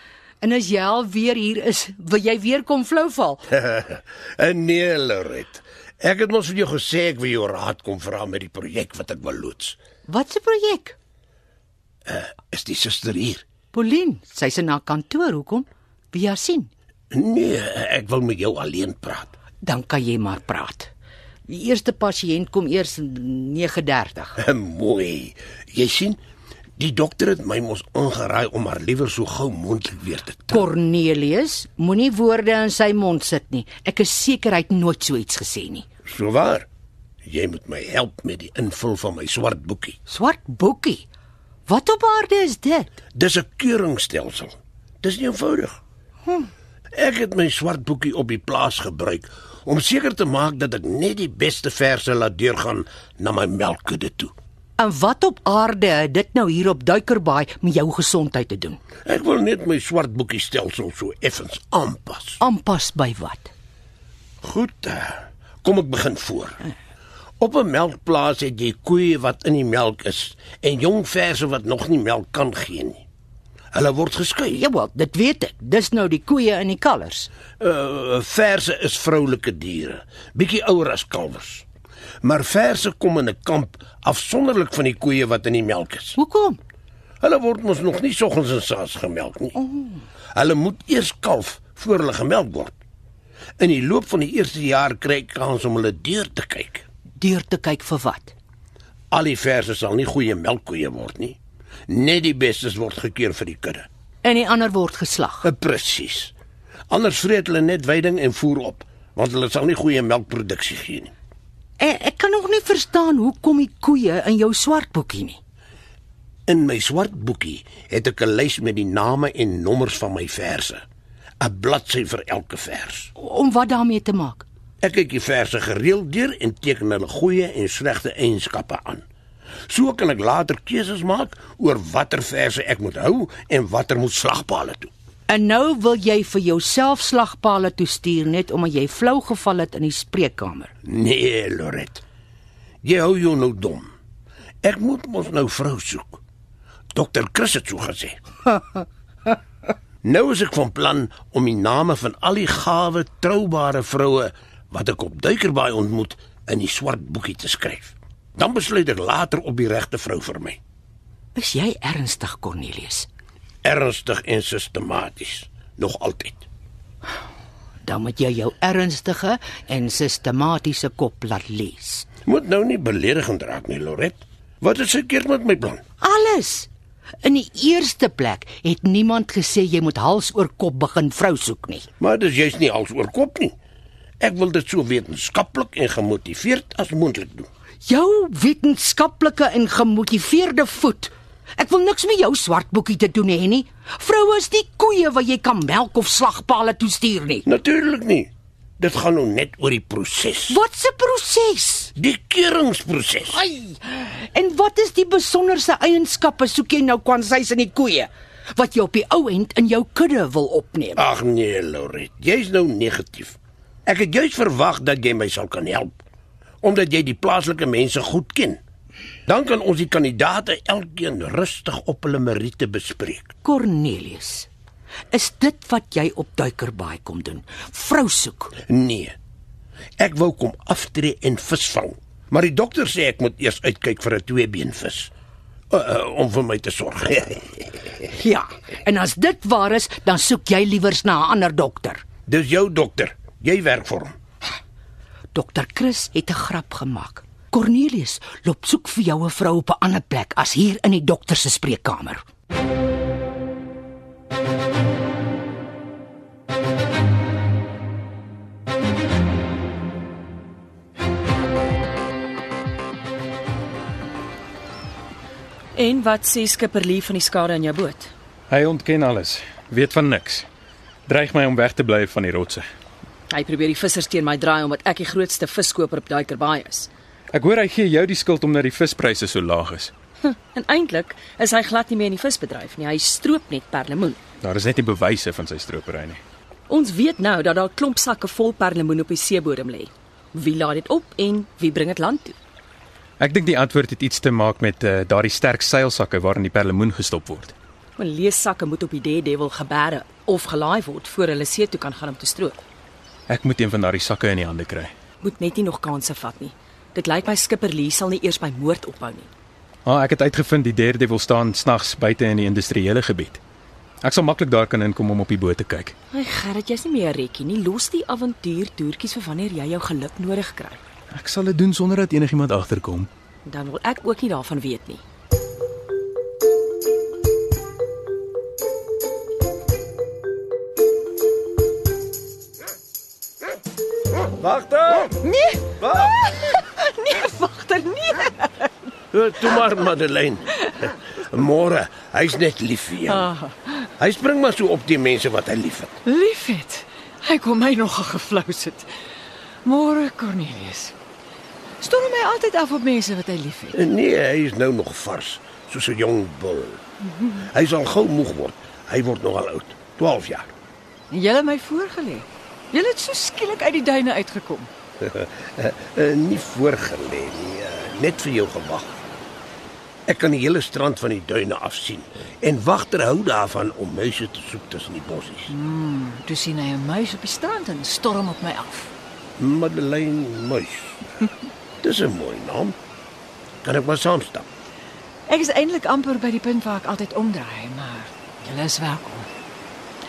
En as jy al weer hier is, wil jy weer kom flouval? En nee, Loret. Ek het mos vir jou gesê ek wil jou raad kom vra met die projek wat ek wil loods. Wat 'n projek? Is die suster hier? Polien, sy's in haar kantoor, hoekom? Wie haar sien? Nee, ek wil met jou alleen praat. Dan kan jy maar praat. Die eerste pasiënt kom eers in 9:30. Mooi. Eh, Jy sien, Die dokter het my mos aangeraai om haar liewer so gou moontlik weer te trou. Cornelius, moenie woorde in sy mond sit nie. Ek is seker hy het nooit so iets gesê nie. So waar? Jy moet my help met die invul van my swart boekie. Swart boekie. Wat op aarde is dit? Dis 'n keuringsstelsel. Dis nie eenvoudig. Ek het my swart boekie op die plaas gebruik om seker te maak dat ek net die beste verse laat deurgaan na my melkkudde toe. En wat op aarde het dit nou hier op Duikerbaai met jou gesondheid te doen? Ek wil net my swart boekie stelsel so effens aanpas. Aanpas by wat? Goed. eh, Kom ek begin voor. Op 'n melkplaas het jy koeie wat in die melk is en jong verse wat nog nie melk kan gee nie. Hulle word geskei. Ja wel, dit weet ek. Dis nou die koeie in die kalvers. Uh, verse is vroulike diere, bietjie ouer as kalvers. Maar verse kom in 'n kamp afsonderlik van die koeie wat in die melk is. Hoekom? Hulle word mos nog nie soggens en saans gemelk nie. Hulle moet eers kalf voor hulle gemelk word. In die loop van die eerste jaar kry ek kans om hulle deur te kyk. Deur te kyk vir wat? Al die verse sal nie goeie melkkoeie word nie. Net die bestes word gekeer vir die kudde. En die ander word geslag. Eh, Presies. Anders vreet hulle net weiding en voer op, want hulle sal nie goeie melkproduksie gee nie. Ek, ek kan nog nie verstaan hoe kom die koeie in jou swart boekie nie. In my swart boekie het ek 'n lys met die name en nommers van my verse. 'n Bladsy vir elke vers. Om wat daarmee te maak? Ek kyk die verse gereeld deur en teken hulle goeie en slegte eienskappe aan. So kan ek later keuses maak oor watter verse ek moet hou en watter moet slagpale toe. En nou wil jy vir jouself slagpale toestuur net omdat jy flou geval het in die spreekkamer. Nee, Loret. Jy hou jou nou dom. Ek moet mos nou vrou soek. Dokter Chris het so gesê. nou is ek van plan om die name van al die gawe, troubare vroue wat ek op Duikerbaai ontmoet in die swart boekie te skryf. Dan besluit ek later op die regte vrou vir my. Is jy ernstig, Cornelius? Ernstig en sistematies, nog altyd. Dan moet jy jou ernstige en sistematiese kop laat lees. Moet nou nie beledigend raak nie, Loret. Wat is seker met my plan? Alles. In die eerste plek het niemand gesê jy moet hals oor kop begin vrou soek nie. Maar dis juist nie als oor kop nie. Ek wil dit so wetenskaplik en gemotiveerd as moontlik doen. Jou wetenskaplike en gemotiveerde voet. Ek wil niks met jou swart boekie te doen hê nie. Vroue is nie koeie wat jy kan melk of slagpale toestuur nie. Natuurlik nie. Dit gaan nou net oor die proses. Wat 'n proses. Die keuringsproses. Ai. En wat is die besonderse eienskappe soek jy nou kwansys in die koeie wat jy op die ou end in jou kudde wil opneem? Ag nee, Loret, jy's nou negatief. Ek het juis verwag dat jy my sal kan help omdat jy die plaaslike mense goed ken. Dan kan ons die kandidate elkeen rustig op hulle meriete bespreek. Cornelius, is dit wat jy op Duikerbaai kom doen? Vrou soek. Nee. Ek wou kom aftree en visvang, maar die dokter sê ek moet eers uitkyk vir 'n tweebeenvis. Uh, uh, om vir my te sorg. Ja, en as dit waar is, dan soek jy liewers na 'n ander dokter. Dis jou dokter. Jy werk vir hom. Dokter Chris het 'n grap gemaak. Cornelius, loop soek vir jou 'n vrou op 'n ander plek as hier in die dokter se spreekkamer. En wat sê skipper Lee van die skade aan jou boot? Hy ontken alles, weet van niks. Dreig my om weg te bly van die rotse. Hy probeer die vissers teen my draai omdat ek die grootste viskoper op Duikerbaai is. Ek hoor hy gee jou die skuld omdat die vispryse so laag is. En eintlik is hy glad nie meer in die visbedryf nie. Hy stroop net perlemoen. Daar is net nie bewyse van sy stropery nie. Ons weet nou dat daar klomp sakke vol perlemoen op die seebodem lê. Wie laai dit op en wie bring dit land toe? Ek dink die antwoord het iets te maak met uh, daardie sterk seilsakke waarin die perlemoen gestop word. Want leessakke moet op die Daredevil gebere of gelaai word voor hulle see toe kan gaan om te stroop. Ek moet een van daardie sakke in die hande kry. Moet net nie nog kansse vat nie. Dit lyk my skipper Lee sal nie eers by moord ophou nie. Ah, ek het uitgevind die Daredevil staan snags buite in die industriële gebied. Ek sal maklik daar kan inkom om op die boot te kyk. Hy Gerrit, jy's nie meer 'n rekkie nie. Los die avontuurtoertjies vir wanneer jy jou geluk nodig kry. Ek sal dit doen sonder dat enigiemand agterkom. Dan wil ek ook nie daarvan weet nie. Wagter! Nee, Wag! nee, wagter, nee. Eh, Toe maar Madeleine. Môre, hy's net lief vir jou. Hy spring maar so op die mense wat hy liefhet. Liefhet. Hy kom my nog geflous het. Môre Cornelius. Stoor my altyd af op mense wat hy liefhet. Eh, Nee, hy is nou nog vars, soos 'n jong bul. Hy sal gou moeg word. Hy word nogal oud, 12 jaar. Jy het my voorgelê. Jy het so skielik uit die duine uitgekom. Eh, nie voorgelê nie, eh, net vir jou gewag. Ek kan die hele strand van die duine afsien en wagter hou daarvan om muise te soek tussen die bossies. Toe sien hy 'n muis op die strand en storm op my af. Madeleine Muis. Dis 'n mooi naam. Kan ek maar saamstap? Ek is eintlik amper by die punt waar ek altyd omdraai, maar jy is welkom.